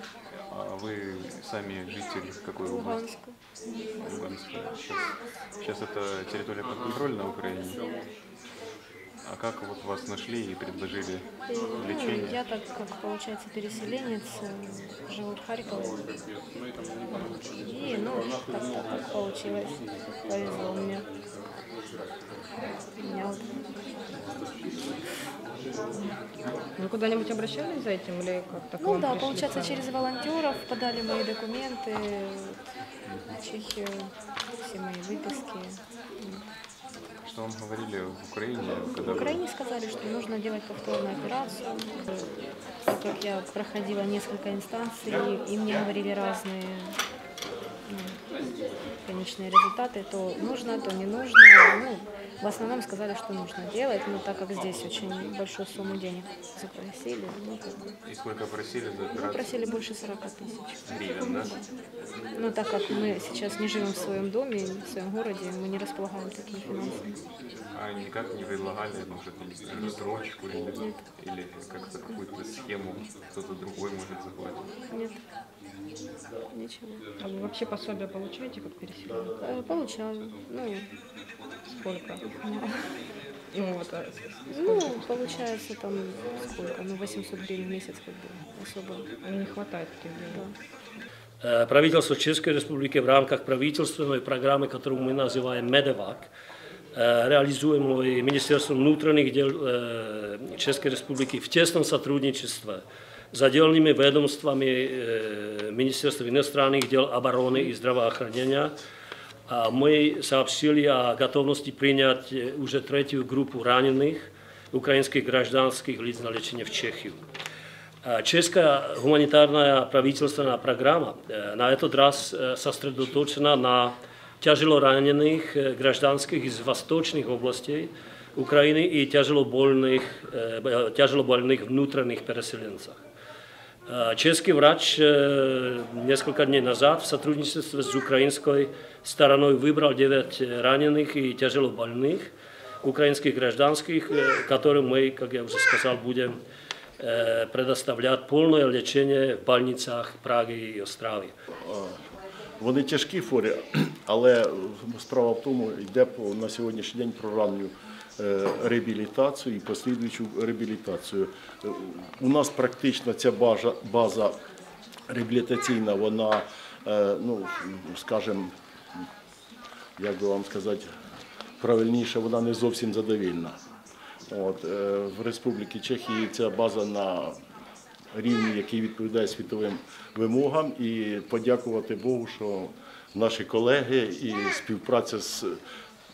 А вы сами житель какой области? Луганска. Сейчас, сейчас это территория подконтрольна Украине. А как вот вас нашли и предложили И, ну, лечение? я так как, получается, переселенец, э, живу в Харькове. И, ну, как-то так получилось. Повезло мне. Меня вот Вы куда-нибудь обращались за этим или как-то Ну да, пришли получается, через волонтеров подали мои документы в Чехию, все мои выписки. Что вам говорили в Украине, В когда вы- Украине сказали, что нужно делать повторную операцию. Так как я проходила несколько инстанций, и, мне говорили разные конечные результаты, то нужно, то не нужно. Ну, в основном сказали, что нужно делать, но так как здесь очень большую сумму денег запросили, ну, как бы, И сколько просили за ну, операцию? просили больше 40 тысяч. Гривен, да? Ну, так как мы сейчас не живем в своем доме, в своем городе, мы не располагаем такими финансами. А никак не предлагали, может, рассрочку, или, или как-то какую-то схему кто-то другой может захватить? Нет, ничего. А вы вообще пособие получаете как переселенец? Э, Получаю. Ну, Сколько? Ну, вот, а, ну, получается там сколько? Ну, 800 гривен в месяц как бы особо. не хватает таких денег. Да. Е, Правительство České republiky v rámkách правительственной программы, которую мы называем MEDEVAC, е, реализуемой Министерством внутренних дел České republiky в тесном сотрудничестве za dělnými vědomstvami Ministerstva inostranných děl, obrany i здравоохранения a мы сообщили о готовности принять уже третью группу раненых украинских гражданских лиц на лечение в Чехию. Чешская гуманитарная правительственная программа на этот раз сосредоточена на тяжело раненых гражданских из восточных областей, Украины и тяжелобольных, тяжелобольных внутренних переселенцах. Чешский врач несколько дней назад в сотрудничестве с украинской стороной выбрал 9 раненых и тяжелобольных украинских гражданских, которым мы, как я уже сказал, будем предоставлять полное лечение в больницах Праги и Острави. Вони тяжкі форі, але справа в тому, йде на сьогоднішній день про ранню реабілітацію і послідуючу реабілітацію. Е, У нас практично ця база, база реабілітаційна, вона, е, ну, скажімо, як би вам сказати, правильніше, вона не зовсім задовільна. От, е, в Республіці Чехії ця база на рівні, який відповідає світовим вимогам, і подякувати Богу, що наші колеги і співпраця з